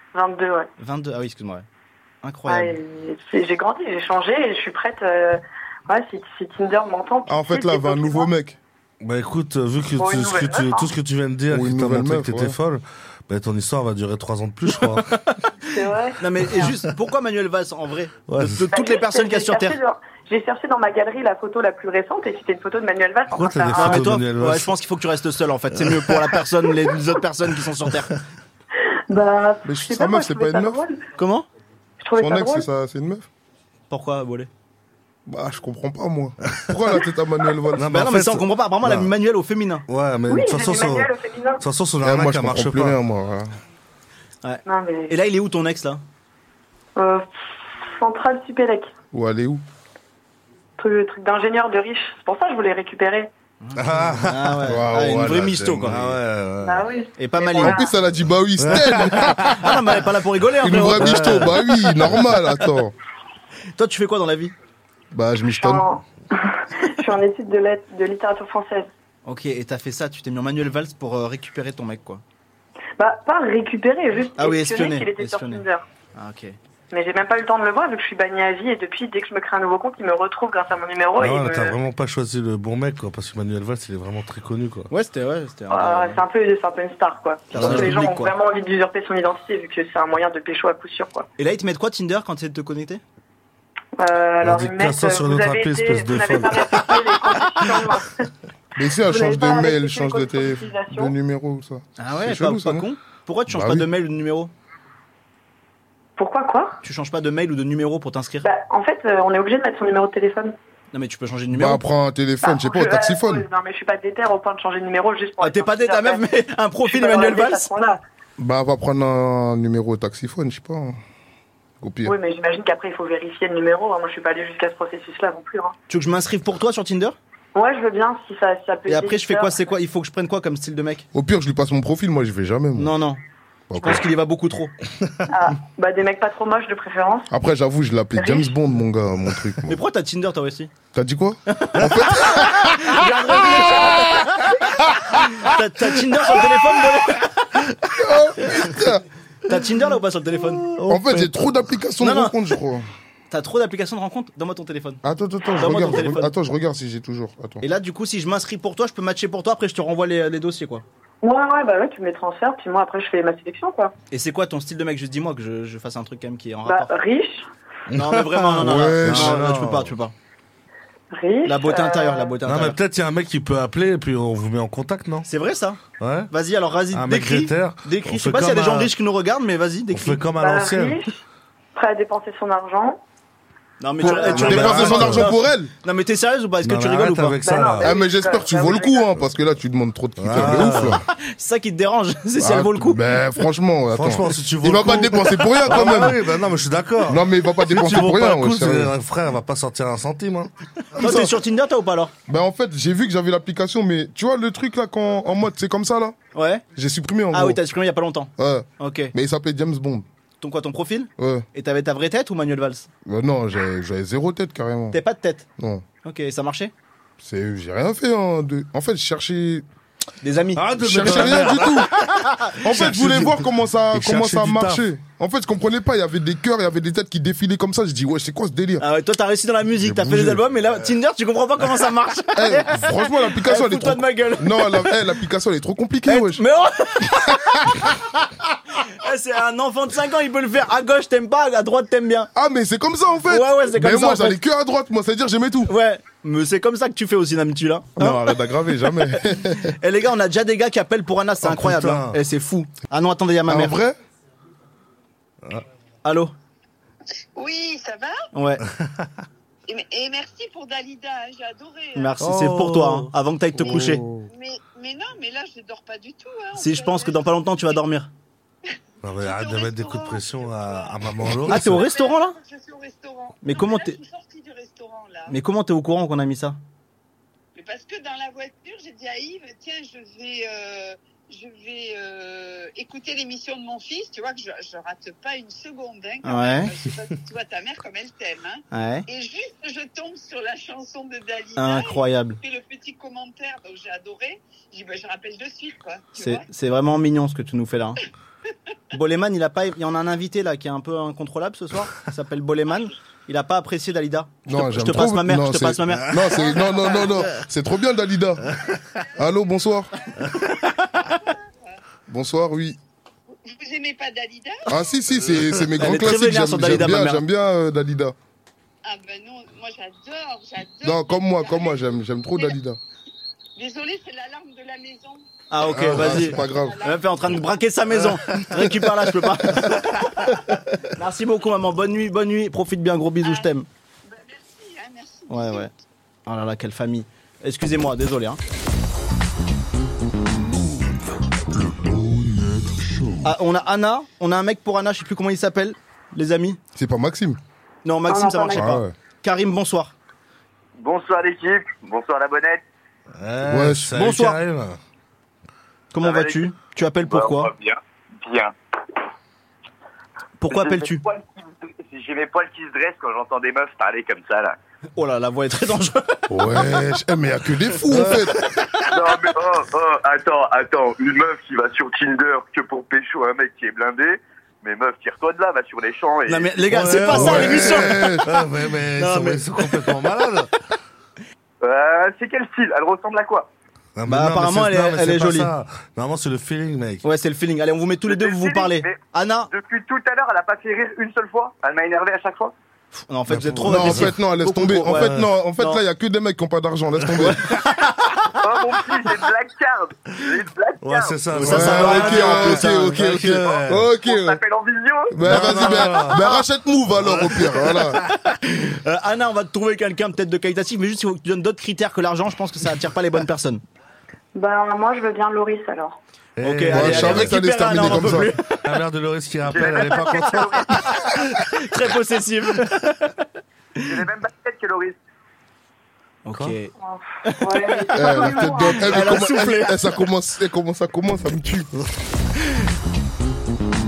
22, ouais. 22. Ah oui, excuse-moi. ouais. Ouais, Incroyable. et c'est- j'ai grandi, j'ai changé et je suis prête. euh, ouais, si, si Tinder m'entend. Ah, en fait, là, va un nouveau mec. Bah écoute, euh, vu que, hein. Pour tu- une ce nouvelle que tu- meuf, hein. tout ce que tu viens de dire, Pour que une t'as nouvelle montré meuf, que t'étais ouais. folle, bah ton histoire va durer 3 ans de plus, je crois. Ah, C'est vrai. Non, mais et juste, pourquoi Manuel Valls, en vrai Ouais, De- c'est- De toutes les personnes qu'il y a sur Bah, J'ai Terre. cherché dans- J'ai cherché dans ma galerie la photo la plus récente et c'était une photo de Manuel Valls. Pourquoi Enfin, t'as des ça- Ah, mais photos de toi, Manuel Valls ouais, je pense qu'il faut que tu restes seul en fait. C'est mieux pour la personne, les, les autres personnes qui sont sur Terre. Bah, Mais je sais sa pas, moi, meuf, je c'est trouvais pas ça une meuf drôle. Comment Je trouvais Son ça ex, drôle. c'est ça- c'est une meuf Pourquoi voler Bah, je comprends pas, moi. Pourquoi la tête à Manuel Valls Non, Bah en non, mais fait, ça on comprend pas. Apparemment, elle a bah. mis Manuel au féminin. Ouais, mais de Oui, toute j'ai façon, dit son, de Manuel toute au féminin. façon, son Eh, Moi, arnaque, je elle marche comprends plus pas. rien, moi. hein. Non, mais. Et là, il est où ton ex là euh, Centrale Supélec. Ou Bah, elle est où truc, truc d'ingénieur de riche. C'est pour ça que je voulais récupérer. Ah, Ah ouais, Waouh, Ah, une voilà, vraie misto c'est- quoi. ah Euh. ouais, ouais. Bah oui. Et pas mal. En plus, elle a dit, bah oui, Sten Ah non, mais elle est pas là pour rigoler. Hein, Une frérot. vraie michto, bah oui, normal, attends. Toi, tu fais quoi dans la vie Bah, je Je suis michtonne. en- je suis en étude de, lettres- de littérature française. Ok, et t'as fait ça, tu t'es mis en Manuel Valls pour euh, récupérer ton mec quoi. Bah, pas récupérer, juste Ah oui, espionner, espionner qu'il était espionner. sur Tinder. Ah ok. Mais j'ai même pas eu le temps de le voir vu que je suis banni à vie et depuis, dès que je me crée un nouveau compte, il me retrouve grâce à mon numéro. et Ah il Non, me- mais Ah t'as vraiment pas choisi le bon mec, quoi, parce que Manuel Valls, il est vraiment très connu, quoi. Ouais, c'était ouais, c'était. Ah, un peu- c'est un, peu, c'est un peu une star quoi. Ça Donc, reste les gens public, ont quoi. vraiment envie d'usurper son identité vu que c'est un moyen de pécho à coup sûr quoi. Et là, ils te mettent quoi Tinder quand c'est de te connecter Euh, alors dit ils que me t'as mettent, ça sur euh, vous notre avez appli, été- espèce de vous n'avez folle. pas respecté les conditions. Mais si, elle Vous change n'avez de pas mail, respecté change les de téléphone, autorisations. de numéro, ça. Ah C'est ouais, chelou, pas, ça, pas non con. Pourquoi tu changes Bah pas de oui. mail ou de numéro Pourquoi quoi Tu changes pas de mail ou de numéro pour t'inscrire Bah, en fait, euh, on est obligé de mettre son numéro de téléphone. Non, mais tu peux changer de Bah, numéro. prends un téléphone, je sais pas, au Parce que, taxiphone. euh, Non, mais je suis pas déter au point de changer de numéro juste pour. Ah, t'es pas dé ta meuf, mais un profil Manuel Emmanuel Valls Bah, va prendre un numéro au taxiphone, je sais pas. hein. Au pire. Oui, mais j'imagine qu'après, il faut vérifier le numéro. hein. Moi, je suis pas allée jusqu'à ce processus-là non plus. Hein. Tu veux que je m'inscrive pour toi sur Tinder Ouais, je veux bien si ça, si ça peut Et aider après, je fais Victor. quoi C'est quoi Il faut que je prenne quoi comme style de mec Au pire, je lui passe mon profil, moi, je vais jamais, moi. Non, non. Je pense qu'il y va beaucoup trop. Ah, bah, des mecs pas trop moches de préférence. Après, j'avoue, je l'appelais James Bond, mon gars, mon truc. moi. Mais pourquoi t'as Tinder toi aussi T'as dit quoi T'as t'as Tinder sur le téléphone de- T'as Tinder là ou pas sur le téléphone Oh, En fait, j'ai trop d'applications de Non, non. rencontres, je crois. T'as trop d'applications de rencontres Donne-moi ton téléphone. Attends, attends, attends, je Donne-moi ton regarde, je téléphone. re- attends, je regarde si j'ai toujours. Attends. Et là, du coup, si je m'inscris pour toi, je peux matcher pour toi. Après, je te renvoie les, les dossiers, quoi. Ouais, ouais, bah ouais, tu me les transfères, puis moi après je fais ma sélection quoi. Et c'est quoi ton style de mec Juste dis-moi que je, je fasse un truc quand même qui est en Bah, rapport. riche, Non, mais vraiment, non, non, non, Ouais, non, je- non, tu peux pas, tu peux pas. riche. La beauté euh, intérieure, la beauté Non, mais intérieure. peut-être il y a un mec qui peut appeler et puis on vous met en contact, non C'est vrai ça Ouais Vas-y, alors vas-y, Un mec décris. d'éther. Décris. On Je sais fait pas s'il y a comme des gens un- riches qui nous regardent, mais vas-y, On fait décris. comme à bah, l'ancienne. riche, prêt à dépenser son argent. Non, mais Pour- eh, tu dépenses non, mais son arrête, argent pour elle Non, mais t'es sérieuse ou pas Est-ce que Non, tu mais rigoles ou arrête pas avec ça, Bah, non, là. bah, Ah, mais j'espère que tu vaux le coup, hein, parce que là, tu demandes trop de critères de ouf, là. C'est ça qui te dérange, c'est Ah. Bah, si elle vaut le coup. Ben, franchement, attends. Franchement, si tu vaux Il le va pas coup- dépenser pour rien, Ah quand ouais, même. oui, bah non, mais je suis d'accord. Non, mais il va pas Si dépenser tu vaux pour pas rien, le ouais, coup, sérieux. c'est- frère, elle va pas sortir un centime. Hein. Toi, t'es sur Tinder, toi ou pas alors Ben, en fait, j'ai vu que j'avais l'application, mais tu vois, le truc, là, quand, en mode, c'est comme ça, là. Ouais. J'ai supprimé, en Ah gros. oui, t'as supprimé il y a pas longtemps. Ouais. Ok. Mais il s'appelait James Bond. Ton quoi, ton profil Ouais. Et t'avais ta vraie tête ou Manuel Valls Ben non, j'ai- j'avais zéro tête, carrément. T'avais pas de tête. Non. Ok, ça marchait C'est, j'ai rien fait, hein, de- En fait, je cherchais, Des amis. Arrête de je me mettre cherchais dans la rien merde. du tout. En fait, je voulais du- voir comment ça, Et comment ça chercher du marchait. En fait, je comprenais pas. Il y avait des cœurs, il y avait des têtes qui défilaient comme ça. Je dis, ouais, c'est quoi ce délire? Ah ouais, toi, t'as réussi dans la musique, J'ai t'as fait bougé. des albums, mais là, Tinder, tu comprends pas comment ça marche. Eh, Euh, franchement, l'application, elle est Fous-toi trop. de ma gueule. Non, la- eh, l'application, elle est trop compliquée, Eh, wesh. Mais oh Eh, C'est un enfant de 5 ans, il peut le faire. À gauche, t'aimes pas, à droite, t'aimes bien. Ah, mais c'est comme ça, en fait. Ouais, ouais, c'est comme Mais ça, moi, en fait. j'allais que à droite, moi, c'est-à-dire, j'aimais tout. Ouais, mais c'est comme ça que tu fais aussi, Namtu, là. Hein Non, arrête d'aggraver, Ah, jamais. Ah, Eh les gars, on a déjà des gars qui appellent pour Anna, c'est Oh, incroyable. putain. hein. Eh, c'est fou. Ah non, attendez, il y a ma En mère. vrai? Allô Oui, ça va Ouais, et, me- et merci pour Dalida, hein, j'ai adoré. hein. merci, c'est pour toi, hein, avant que t'ailles te Oh. coucher. Mais, mais non, mais là, je dors pas du tout. hein. Si, je pense que dans pas longtemps, tu vas dormir. Non, mais arrête de mettre des coups de pression à, à maman l'autre. Ah, t'es au restaurant, là Je suis au restaurant. Mais Non, comment là, t'es- Je suis sortie du restaurant, là. Mais... Mais comment t'es au courant qu'on a mis ça parce que dans la voiture, j'ai dit à Yves, tiens, je vais, euh, je vais euh, écouter l'émission de mon fils. Tu vois que je, je rate pas une seconde. Hein, quand Ouais. même. Je sais pas si tu vois ta mère comme elle t'aime. Hein. Ouais. Et juste, je tombe sur la chanson de Dalida. Incroyable. Et le petit commentaire, donc j'ai adoré. J'ai dit, bah, je rappelle de suite, quoi. tu C'est vois. c'est vraiment mignon ce que tu nous fais là. hein. Boleman, il a pas, il y en a un invité là qui est un peu incontrôlable ce soir. Il s'appelle Boleman. Il a pas apprécié Dalida. Je Non, te, je j'aime te trop. passe ma mère. Non, je te c'est- passe ma mère. Non, c'est, non, non, non, non. C'est trop bien, Dalida. Allô, bonsoir. Bonsoir, oui. Vous aimez pas Dalida Ah, si, si, c'est, c'est mes Elle grands est très classiques. J'aime, vénère sur j'aime Dalida, ma bien, mère. j'aime bien euh, Dalida. Ah ben non, moi j'adore, j'adore. Non, comme moi, comme moi, j'aime, j'aime trop Dalida. Désolée, c'est l'alarme de la maison. Ah ok, Ah, vas-y. C'est pas grave. La meuf est en train de braquer sa maison. Récupère là, je peux pas. Merci beaucoup maman. Bonne nuit, bonne nuit. Profite bien, gros bisous, je t'aime. Ben, merci, hein, merci. Ouais ouais. Oh là là, quelle famille. Excusez-moi, désolé. Hein. Ah, on a Anna, on a un mec pour Anna, je sais plus comment il s'appelle, les amis. C'est pas Maxime. Non, Maxime, Ah non, ça pas marchait Ah pas. ouais. Karim, bonsoir. Bonsoir l'équipe, bonsoir la bonnette. Ouais, Ouais, salut, bonsoir. Karim. Comment Ça va, vas-tu Tu appelles pourquoi Bah, Bien, bien. Pourquoi J'ai mes appelles-tu poils qui- J'ai mes poils qui se dressent quand j'entends des meufs parler comme ça là. Oh là, la voix est très dangereuse. Ouais, eh, mais y a que des fous, Euh, en fait. Non mais oh, oh, attends, attends, une meuf qui va sur Tinder que pour pécho un mec qui est blindé, mais meuf, tire-toi de là, va sur les champs et... Non mais les gars, Ouais, c'est pas ça ouais. l'émission. Ah, mais, mais, Non, ils sont- mais- ils sont complètement malades. Euh, c'est quel style Elle ressemble à quoi Non, mais Bah, mais apparemment, c'est- elle est- non, mais elle c'est est pas jolie. ça. Normalement, c'est le feeling, mec. Ouais, c'est le feeling. Allez, on vous met tous les deux, vous vous parlez. Mais- Anna, Depuis tout à l'heure, elle a pas fait rire une seule fois Elle m'a énervé à chaque fois Pff, non, en fait, Mais vous êtes trop pour- Non, en agressifs. fait, non, laisse Beaucoup tomber. trop, En ouais. fait, non, en fait, Non. là, y a que des mecs qui ont pas d'argent. Laisse tomber. Oh mon petit, j'ai de la card J'ai de la card Ouais, c'est ça. c'est Ouais, ça, ça va rien dire, en ouais, plus, ok, hein. ok, ok, Ouais, ouais. ok. On ouais. s'appelle en visio Ben, Non, non, vas-y, ben, non. ben, rachète Move alors, au pire. Voilà. Euh, Anna, on va te trouver quelqu'un peut-être de qualitatif, mais juste il faut que tu donnes d'autres critères que l'argent. Je pense que ça attire pas les bonnes personnes. Bah, moi je veux bien Loris alors. Eh, Ok, ouais, allez, je savais allez, que ça allait se récupère Anna, on terminer en peut comme plus. ça. La mère de Loris qui rappelle, elle est pas contente. Très possessive. J'ai les mêmes baskets que Loris. Ok. Quoi Ouais, mais c'est Eh, pas la tout le tête monde, d'homme. Eh, mais Elle a comment- soufflé. eh, eh, ça commence, eh, comment ça commence, ça me tue.